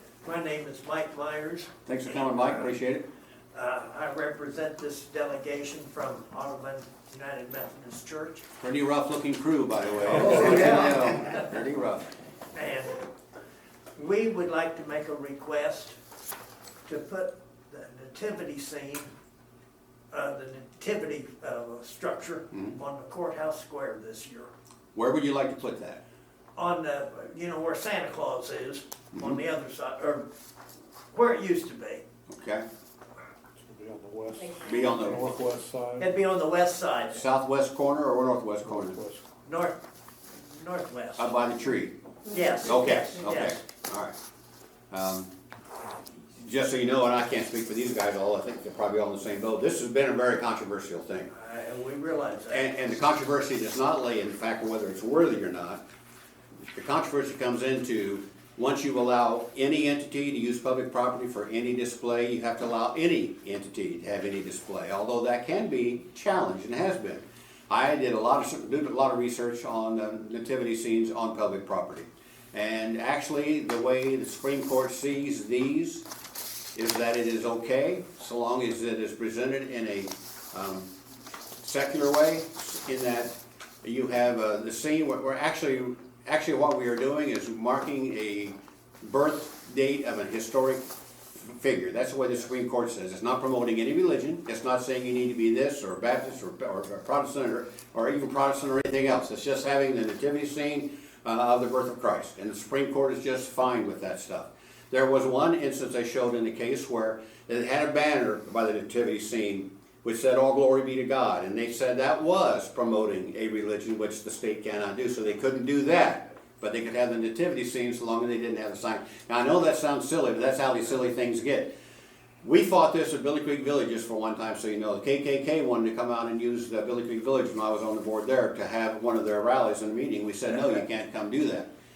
My name is Mike Myers. Thanks for coming, Mike, appreciate it. Uh, I represent this delegation from Audubon United Methodist Church. Pretty rough looking crew, by the way. Oh, yeah. Pretty rough. And we would like to make a request to put the nativity scene, uh, the nativity, uh, structure Mhm. on the courthouse square this year. Where would you like to put that? On the, you know, where Santa Claus is, on Mm-hmm. the other side, or where it used to be. Okay, It'll Be on the west, be on the northwest side. It'd be on the west side, southwest corner or northwest corner? Northwest. north, northwest. Up by the tree? Yes. Uh, Okay, yes, okay, yes. all right. Um, Just so you know, and I can't speak for these guys all, I think they're probably all in the same boat, this has been a very controversial thing. I- Uh, And we realize that. And, and the controversy does not lay in the fact of whether it's worthy or not. The controversy comes into, once you allow any entity to use public property for any display, you have to allow any entity to have any display, although that can be challenged and has been. I did a lot of, did a lot of research on uh, nativity scenes on public property. And actually, the way the Supreme Court sees these is that it is okay, so long as it is presented in a, um, secular way in that you have uh, the scene where, where actually, actually what we are doing is marking a birth date of a historic figure. That's the way the Supreme Court says. It's not promoting any religion. It's not saying you need to be this or Baptist or, or Protestant or, or even Protestant or anything else. It's just having the nativity scene uh, of the birth of Christ. And the Supreme Court is just fine with that stuff. There was one instance I showed in the case where it had a banner by the nativity scene which said, All glory be to God. And they said that was promoting a religion which the state cannot do, so they couldn't do that. But they could have the nativity scene so long as they didn't have the sign. Now, I know that sounds silly, but that's how these silly things get. We fought this at Billy Creek Village just for one time, so you know. The KKK wanted to come out and use the Billy Creek Village when I was on the board there to have one of their rallies and a meeting. We said, No, you can't come do that.